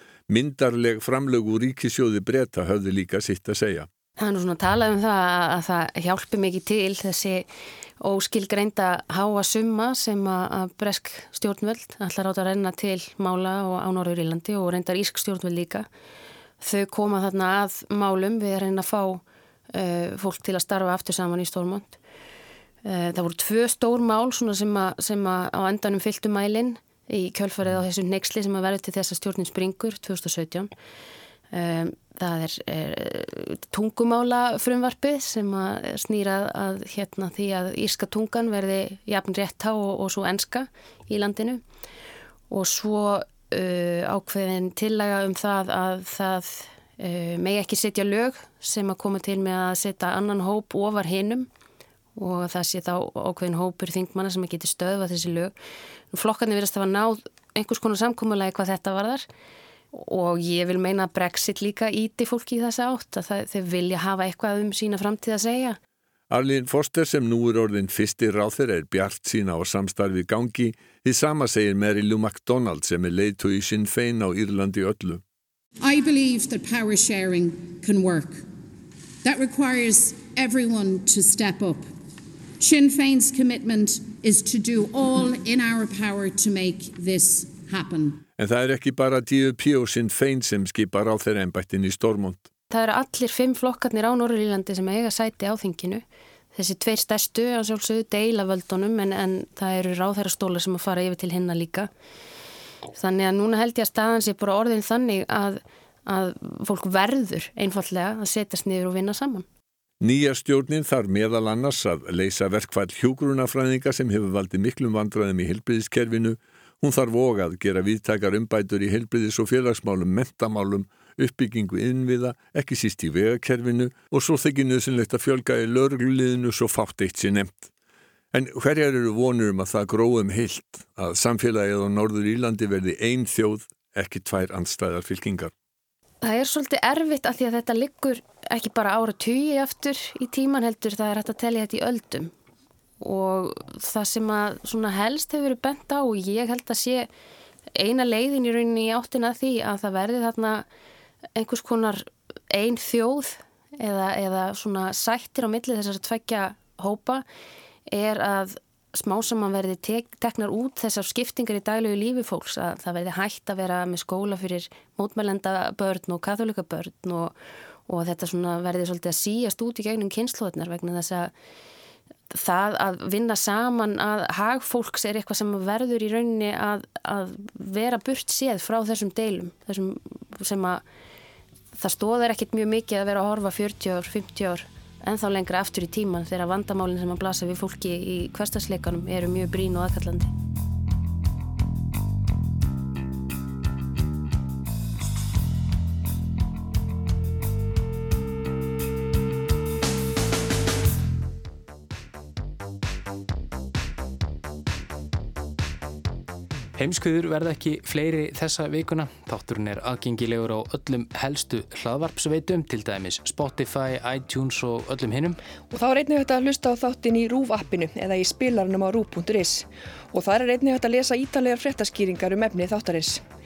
Myndarleg framlög úr ríkisjóði breyta höfðu líka sitt að segja. Það er nú svona að tala um það að það hjálpi mikið til þessi óskilgreinda háa summa sem að bresk stjórnvöld ætlar átt að renna til mála og á Norður Írlandi og reyndar ísk stjórnvöld líka. Þau koma þarna að málum við að reyna að fá uh, fólk til að starfa aftur saman í Stórmond. Uh, það voru tvö stór mál sem, a, sem á endanum fylgtu mælinn í kjölfarið á þessum nexli sem að verði til þess að stjórnin springur 2017. Um, það er, er tungumála frumvarpið sem að snýra að hérna því að írska tungan verði jafn rétt á og, og svo enska í landinu og svo uh, ákveðin tillaga um það að það uh, megi ekki setja lög sem að koma til með að setja annan hóp ofar hinnum og það sé þá ákveðin hópur þingmanna sem að geti stöðvað þessi lög. Flokkarnir verðast að náð einhvers konar samkómulegi hvað þetta var þar og ég vil meina að Brexit líka íti fólki í þessa átt að það, þeir vilja hafa eitthvað um sína framtíð að segja. Arlín Foster sem nú er orðin fyrsti ráþur er bjart sína á samstarfi gangi því sama segir Mary Lou MacDonald sem er leiðtói Sinn Fein á Írlandi öllu. I believe that power sharing can work. That requires everyone to step up. Sinn Féin's commitment is to do all in our power to make this happen. En það er ekki bara DUP og Sinn Fein sem skipar á þeirra ennbættin í Stormont. Það eru allir fimm flokkarnir á Norrlílandi sem eiga sæti á þinginu. Þessi tveir stærstu að sjálfsögðu deila völdunum en, en það eru ráðherrastólar sem að fara yfir til hinna líka. Þannig að núna held ég að staðan sé bara orðin þannig að, að fólk verður einfallega að setjast niður og vinna saman. Nýja stjórnin þarf meðal annars að leysa verkfall hjógrunafræðinga sem hefur valdið miklum vandræðum í helbriðiskerfinu. Hún þarf ógað gera viðtækar umbætur í helbriðis og félagsmálum, mentamálum uppbyggingu innviða, ekki síst í vegakerfinu og svo þykir nöðsynlegt að fjölga í lörgluliðinu svo fátt eitt sér nefnt. En hverjar eru vonur um að það gróðum heilt að samfélagið á Norður Írlandi verði ein þjóð, ekki tvær andstæðar fylkingar? Það er svolítið erfitt að því að þetta liggur ekki bara ára tugi aftur í tíman heldur, það er hægt að tellja þetta í öldum og það sem að helst hefur verið bent á og ég held að sé eina leiðin í rauninni í áttina því að það verði þarna einhvers konar ein þjóð eða, eða svona sættir á milli þessar tveggja hópa er að smá saman verði tek, teknar út þessar skiptingar í daglegu lífi fólks að það verði hægt að vera með skóla fyrir mótmælenda börn og katholika börn og, og þetta verði svolítið að síast út í gegnum kynnslóðnar vegna þess að það að vinna saman að hagfólks er eitthvað sem verður í rauninni að, að vera burt séð frá þessum deilum þessum sem að það stóðar ekkit mjög mikið að vera að horfa 40 ár, 50 ár en þá lengra aftur í tíman þegar vandamálinn sem að blasa við fólki í hverstasleikanum eru mjög brín og aðkallandi. Heimskuður verða ekki fleiri þessa vikuna. Þátturinn er aðgengilegur á öllum helstu hlaðvarpsveitum, til dæmis Spotify, iTunes og öllum hinnum. Og þá er einnig hægt að hlusta á þáttin í RÚV appinu eða í spilarnum á rúv.is og þar er einnig hægt að lesa ítalegar fréttaskýringar um efni þáttarins.